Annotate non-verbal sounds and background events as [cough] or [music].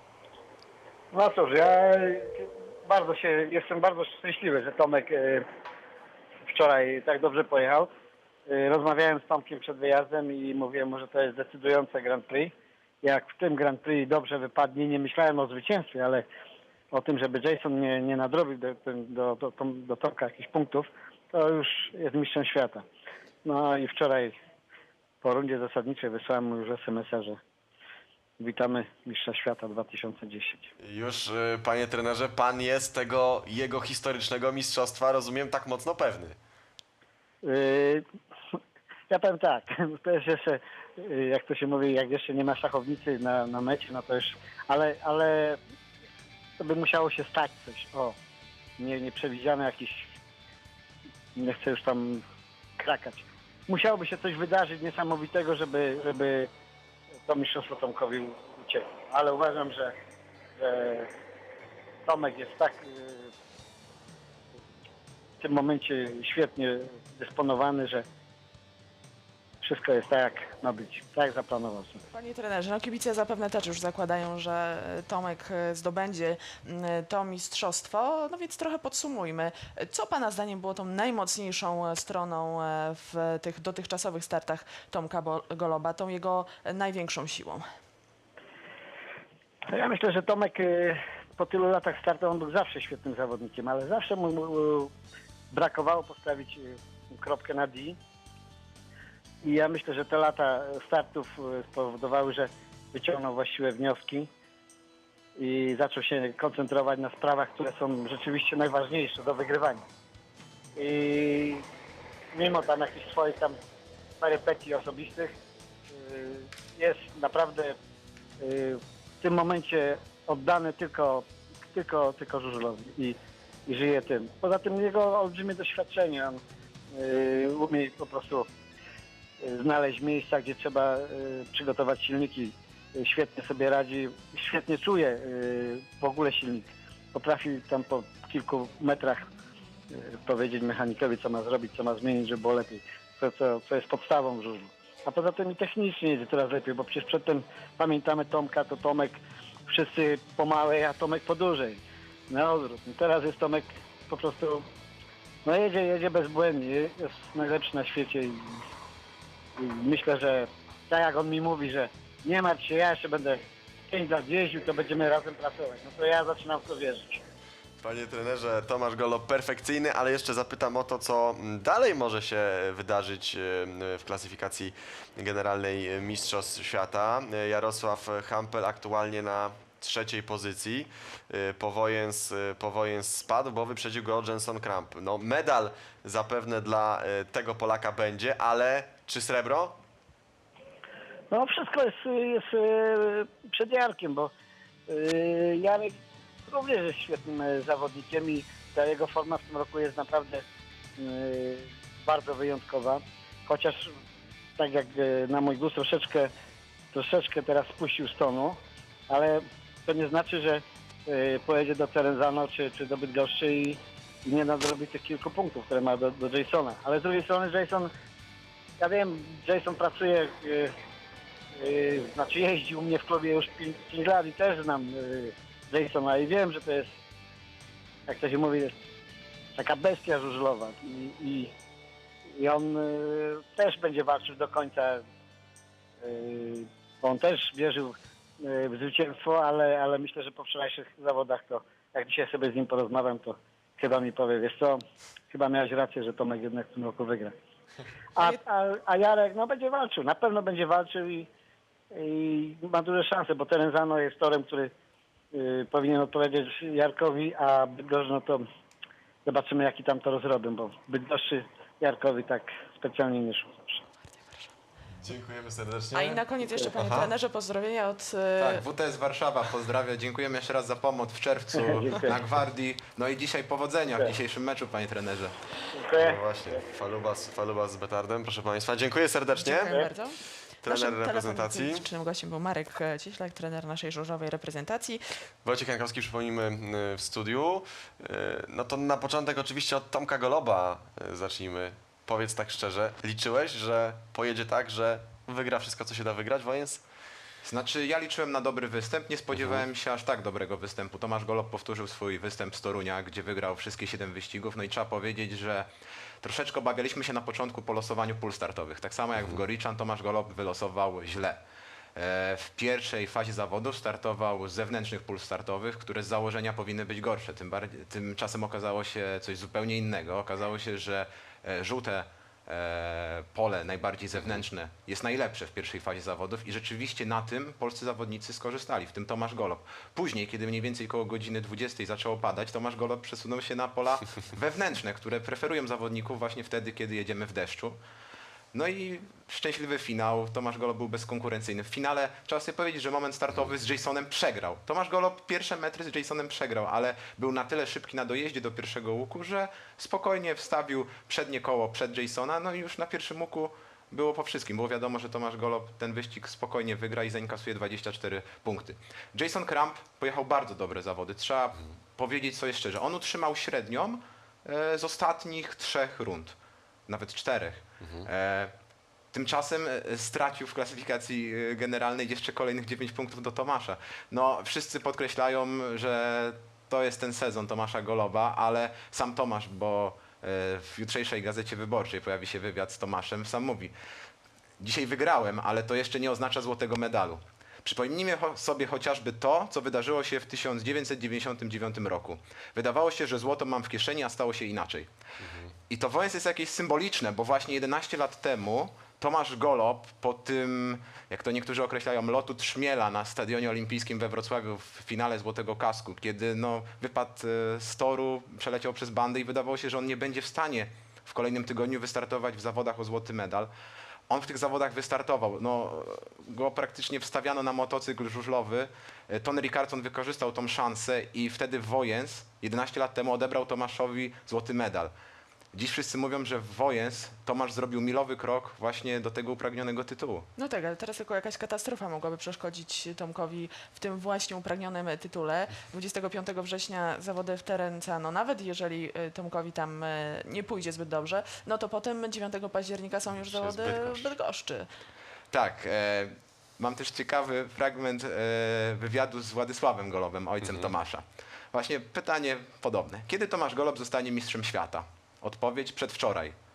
No cóż, ja bardzo się, jestem bardzo szczęśliwy, że Tomek e, wczoraj tak dobrze pojechał. E, Rozmawiałem z Tomkiem przed wyjazdem i mówiłem mu, że to jest decydujące Grand Prix. Jak w tym Grand Prix dobrze wypadnie, nie myślałem o zwycięstwie, ale o tym, żeby Jason nie, nie nadrobił do, do, do, do Tomka jakichś punktów, to już jest mistrzem świata. No i wczoraj po rundzie zasadniczej wysłałem mu już SMS-a, że witamy mistrza świata 2010. Już, y, panie trenerze, pan jest tego jego historycznego mistrzostwa, rozumiem, tak mocno pewny. Yy, Ja powiem tak, [laughs] to jest jeszcze, yy, jak to się mówi, jak jeszcze nie ma szachownicy na, na mecie, no to już, ale, ale to by musiało się stać coś, o, nie, nieprzewidziane jakiś, nie chcę już tam krakać. Musiałoby się coś wydarzyć niesamowitego, żeby, żeby to mistrzostwo Tomkowi uciekło. Ale uważam, że, że Tomek jest tak yy, w tym momencie świetnie dysponowany, że wszystko jest tak, jak ma być, tak jak zaplanował sobie. Panie trenerze, no kibice zapewne też już zakładają, że Tomek e, zdobędzie mm, to mistrzostwo, no więc trochę podsumujmy. Co Pana zdaniem było tą najmocniejszą e, stroną e, w tych dotychczasowych startach Tomka Goloba, tą jego e, największą siłą? Ja myślę, że Tomek y, po tylu latach startu on był zawsze świetnym zawodnikiem, ale zawsze mu brakowało postawić y, kropkę na D. I ja myślę, że te lata startów y, spowodowały, że wyciągnął właściwe wnioski i zaczął się koncentrować na sprawach, które są rzeczywiście najważniejsze do wygrywania. I mimo tam jakichś swoich tam perypetii osobistych y, jest naprawdę y, w tym momencie oddany tylko, tylko, tylko żużlowi i, i żyje tym. Poza tym jego olbrzymie doświadczenie, on umie po prostu znaleźć miejsca, gdzie trzeba y, przygotować silniki. Y, Świetnie sobie radzi, świetnie czuje y, w ogóle silnik. Potrafi tam po kilku metrach powiedzieć mechanikowi, co ma zrobić, co ma zmienić, żeby było lepiej. To, co, co jest podstawą w żużlu. A poza tym i technicznie jedzie coraz lepiej, bo przecież przedtem pamiętamy Tomka, to Tomek wszyscy po małej, a Tomek po dużej. Na odwrót. I teraz jest Tomek po prostu, no jedzie, jedzie bezbłędnie, jest najlepszy na świecie i, myślę, że tak jak on mi mówi, że nie martw się, ja jeszcze będę 5 lat jeździł, to będziemy razem pracować. No to ja zaczynam w to wierzyć. Panie trenerze, Tomasz Golob perfekcyjny, ale jeszcze zapytam o to, co dalej może się wydarzyć w klasyfikacji generalnej Mistrzostw Świata. Jarosław Hampel aktualnie na trzeciej pozycji. Powojens, Powojens spadł, bo wyprzedził go Jenson Kramp. No, medal zapewne dla y, tego Polaka będzie, ale czy srebro? No wszystko jest, jest e, przed Jarkiem, bo e, Jarek również jest świetnym e, zawodnikiem i ta jego forma w tym roku jest naprawdę e, bardzo wyjątkowa. Chociaż tak jak e, na mój gust troszeczkę, troszeczkę teraz spuścił z tonu, ale to nie znaczy, że e, pojedzie do Cerenzano czy, czy do Bydgoszczy i, i nie nadrobi tych kilku punktów, które ma do, do Jasona. Ale z drugiej strony Jason, ja wiem, Jason pracuje e, Yy, znaczy jeździł u mnie w klubie już 5 lat i też znam Jasona i wiem, że to jest, jak to się mówi, taka bestia żużlowa i, i, i on też będzie walczył do końca, bo on też wierzył zwycięstwo, ale, ale myślę, że po wczorajszych zawodach to jak dzisiaj sobie z nim porozmawiam, to chyba mi powie, wiesz co, chyba miałeś rację, że Tomek jednak w tym roku wygra. A, a, a Jarek no będzie walczył, na pewno będzie walczył i, i ma duże szanse, bo Terenzano jest torem, który y, powinien odpowiedzieć Jarkowi, a Bydgoszcz, no to zobaczymy jaki tam to rozrobią, bo Bydgoszczy Jarkowi tak specjalnie nie szło zawsze. Dziękujemy serdecznie. A i na koniec jeszcze, panie Aha. trenerze, pozdrowienia od... e, Tak, WTS Warszawa pozdrawia. Dziękujemy jeszcze raz za pomoc w czerwcu [laughs] na Gwardii. No i dzisiaj powodzenia w dzisiejszym meczu, panie trenerze. Dziękuję. No właśnie, Falubas, Falubas z Betardem, proszę Państwa. Dziękuję serdecznie. Dziękuję bardzo. Trener Naszym reprezentacji. telefonicznym gościem był Marek e, Cieślak, trener naszej żużlowej reprezentacji. Wojciech Jankowski, przypomnijmy, w studiu. Y, No to na początek oczywiście od Tomka Goloba zacznijmy. Powiedz tak szczerze, liczyłeś, że pojedzie tak, że wygra wszystko, co się da wygrać, Wojens? Znaczy, ja liczyłem na dobry występ, nie spodziewałem się aż tak dobrego występu. Tomasz Golob powtórzył swój występ z Torunia, gdzie wygrał wszystkie 7 wyścigów. No i trzeba powiedzieć, że troszeczkę obawialiśmy się na początku po losowaniu pól startowych. Tak samo jak w Goriczan, Tomasz Golob wylosował źle. E, W pierwszej fazie zawodów startował z zewnętrznych pól startowych, które z założenia powinny być gorsze. Tym bardziej, tymczasem okazało się coś zupełnie innego. Okazało się, że e, żółte e, pole najbardziej zewnętrzne jest najlepsze w pierwszej fazie zawodów i rzeczywiście na tym polscy zawodnicy skorzystali, w tym Tomasz Golob. Później, kiedy mniej więcej koło godziny 20 zaczęło padać, Tomasz Golob przesunął się na pola [laughs] wewnętrzne, które preferują zawodników właśnie wtedy, kiedy jedziemy w deszczu. No i szczęśliwy finał. Tomasz Golob był bezkonkurencyjny. W finale trzeba sobie powiedzieć, że moment startowy z Jasonem przegrał. Tomasz Golob pierwsze metry z Jasonem przegrał, ale był na tyle szybki na dojeździe do pierwszego łuku, że spokojnie wstawił przednie koło przed Jasona. No i już na pierwszym łuku było po wszystkim. Było wiadomo, że Tomasz Golob ten wyścig spokojnie wygra i zainkasuje 24 punkty. Jason Kramp pojechał bardzo dobre zawody. Trzeba powiedzieć sobie szczerze. On utrzymał średnią e, z ostatnich trzech rund. Nawet czterech. E, Tymczasem e, stracił w klasyfikacji e, generalnej jeszcze kolejnych 9 punktów do Tomasza. No, wszyscy podkreślają, że to jest ten sezon Tomasza Goloba, ale sam Tomasz, bo w jutrzejszej gazecie wyborczej pojawi się wywiad z Tomaszem, sam mówi, dzisiaj wygrałem, ale to jeszcze nie oznacza złotego medalu. Przypomnijmy sobie chociażby to, co wydarzyło się w 1999 roku. Wydawało się, że złoto mam w kieszeni, a stało się inaczej. I to Wojens jest jakieś symboliczne, bo właśnie 11 lat temu Tomasz Golob po tym, jak to niektórzy określają, lotu trzmiela na Stadionie Olimpijskim we Wrocławiu w finale Złotego Kasku, kiedy no, wypadł e, z toru, przeleciał przez bandę i wydawało się, że on nie będzie w stanie w kolejnym tygodniu wystartować w zawodach o złoty medal. On w tych zawodach wystartował. No, go praktycznie wstawiano na motocykl żużlowy. E, Tony Ricardson wykorzystał tą szansę i wtedy Wojens 11 lat temu odebrał Tomaszowi złoty medal. Dziś wszyscy mówią, że w Wojens Tomasz zrobił milowy krok właśnie do tego upragnionego tytułu. No tak, ale teraz tylko jakaś katastrofa mogłaby przeszkodzić Tomkowi w tym właśnie upragnionym tytule. 25 września zawody w Terencano. Nawet jeżeli e, Tomkowi tam e, nie pójdzie zbyt dobrze, no to potem 9 października są już zawody w Bydgoszczy. Tak, e, mam też ciekawy fragment e, wywiadu z Władysławem Golobem, ojcem Tomasza. Właśnie pytanie podobne. Kiedy Tomasz Golob zostanie mistrzem świata? Odpowiedź przedwczoraj.